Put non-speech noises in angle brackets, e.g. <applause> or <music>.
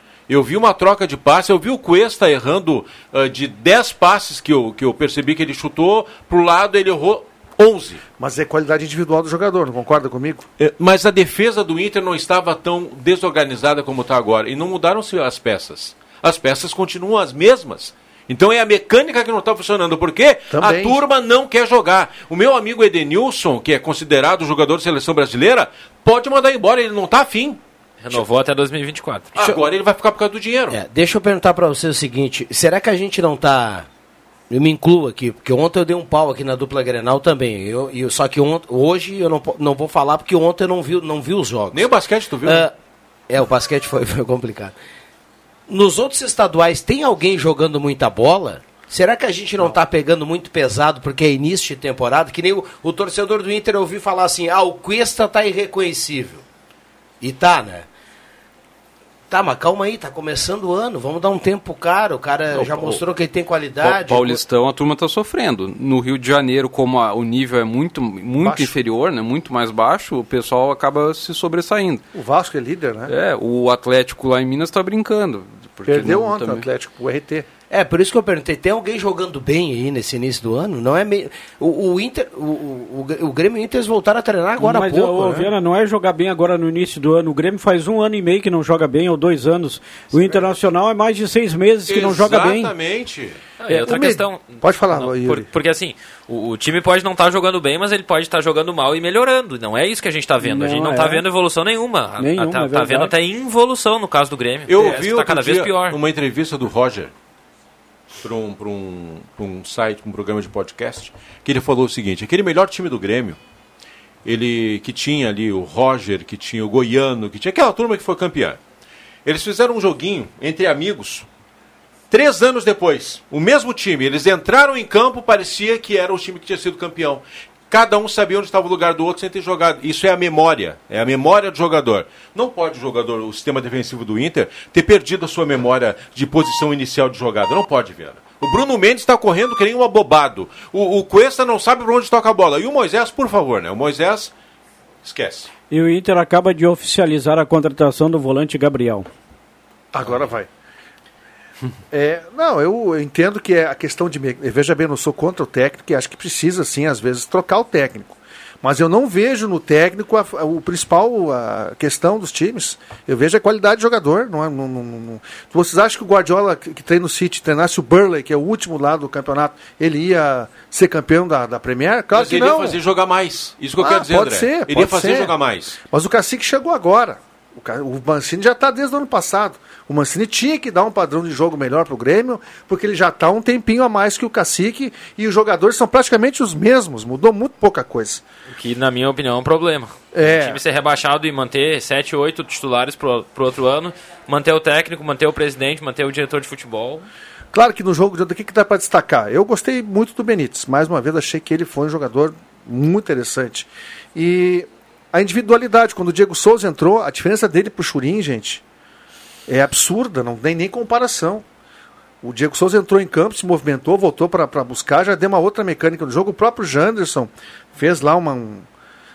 Eu vi uma troca de passe, eu vi o Cuesta errando ah, de 10 passes que eu, que eu percebi que ele chutou, pro lado ele errou 11. Mas é qualidade individual do jogador, não concorda comigo? É, Mas a defesa do Inter não estava tão desorganizada como está agora. E não mudaram-se as peças. As peças continuam as mesmas. Então é a mecânica que não está funcionando, porque Também. a turma não quer jogar. O meu amigo Edenilson, que é considerado jogador de seleção brasileira, pode mandar embora, ele não está afim. Renovou até 2024. Agora ele vai ficar por causa do dinheiro. É, deixa eu perguntar pra vocês o seguinte: será que a gente não tá. Eu me incluo aqui, porque ontem eu dei um pau aqui na dupla Grenal também. Eu, eu- só que ont- hoje eu não, po- não vou falar porque ontem eu não vi, não vi os jogos. Nem o basquete, tu viu? Ah, é, o basquete foi, <laughs> foi complicado. Nos outros estaduais, tem alguém jogando muita bola? Será que a gente não está pegando muito pesado porque é início de temporada? Que nem o, o torcedor do Inter ouviu falar assim: ah, o Cuesta tá irreconhecível. E tá, né? Tá, mas calma aí, tá começando o ano, vamos dar um tempo pro cara. O cara Não, já o- mostrou que ele tem Pa- qualidade. Paulistão, a turma está sofrendo. No Rio de Janeiro, como a- o nível é muito, muito Baixo. inferior, né, muito mais baixo, o pessoal acaba se sobressaindo. O Vasco é líder, né? É, o Atlético lá em Minas está brincando. porque Perdeu não- ontem o também- Atlético, o RT. É, por isso que eu perguntei, tem alguém jogando bem aí nesse início do ano? Não é meio. O, o Inter. O, o, o Grêmio e o Inter voltaram a treinar agora Mas, há pouco. ô, né? Viana, não é jogar bem agora no início do ano. O Grêmio faz um ano e meio que não joga bem, ou dois anos. O Internacional é mais de seis meses que não joga bem. Exatamente. Ah, e outra o me- questão. Pode falar, não, Yuri. por- porque assim, o, o time pode não estar jogando bem, mas ele pode estar jogando mal e melhorando. Não é isso que a gente está vendo. a gente Não, não está é. vendo evolução nenhuma. A- Nenhuma, a- tá, é tá vendo verdade. até involução no caso do Grêmio. Eu Parece ouvi que tá outro cada vez dia pior. uma entrevista do Roger para um, pra um, pra um site, pra um programa de podcast, que ele falou o seguinte: aquele melhor time do Grêmio, ele que tinha ali o Roger, que tinha o Goiano, que tinha aquela turma que foi campeã. Eles fizeram um joguinho entre amigos. Três anos depois, o mesmo time, eles entraram em campo, parecia que era o time que tinha sido campeão. Cada um sabia onde estava o lugar do outro sem ter jogado. Isso é a memória, é a memória do jogador. Não pode o jogador, o sistema defensivo do Inter, ter perdido a sua memória de posição inicial de jogada. Não pode, Vera. O Bruno Mendes está correndo que nem um abobado. O, o Cuesta não sabe para onde toca a bola. E o Moisés, por favor, né? O Moisés, esquece. E o Inter acaba de oficializar a contratação do volante Gabriel. Agora vai. É, não, eu entendo que é a questão de. me- Veja bem, eu não sou contra o técnico e acho que precisa, sim, às vezes, trocar o técnico. Mas eu não vejo no técnico a, a- o principal a questão dos times. Eu vejo a qualidade de jogador. Não é, não, não- não- não- Vocês acham que o Guardiola, que, que treina o City, treinasse o Burley, que é o último lá do campeonato, ele ia ser campeão da, da Premier? Claro Mas que ele ia não. fazer jogar mais. Isso que eu Ah, quero dizer, pode André. ser, ele ia pode fazer ser. jogar mais. Mas o Cacique chegou agora. O, Ca- o Mancini já está desde o ano passado. O Mancini tinha que dar um padrão de jogo melhor para o Grêmio, porque ele já está um tempinho a mais que o Cacique e os jogadores são praticamente os mesmos. Mudou muito pouca coisa. Que, na minha opinião, é um problema. É. O time ser rebaixado e manter 7, 8 titulares pro, pro outro ano, manter o técnico, manter o presidente, manter o diretor de futebol. Claro que no jogo de ontem, o que, que dá para destacar? Eu gostei muito do Benítez. Mais uma vez, achei que ele foi um jogador muito interessante. E a individualidade, quando o Diego Souza entrou, a diferença dele pro Churin, gente, é absurda, não tem nem comparação. O Diego Souza entrou em campo, se movimentou, voltou para buscar, já deu uma outra mecânica no jogo. O próprio Janderson fez lá uma, um,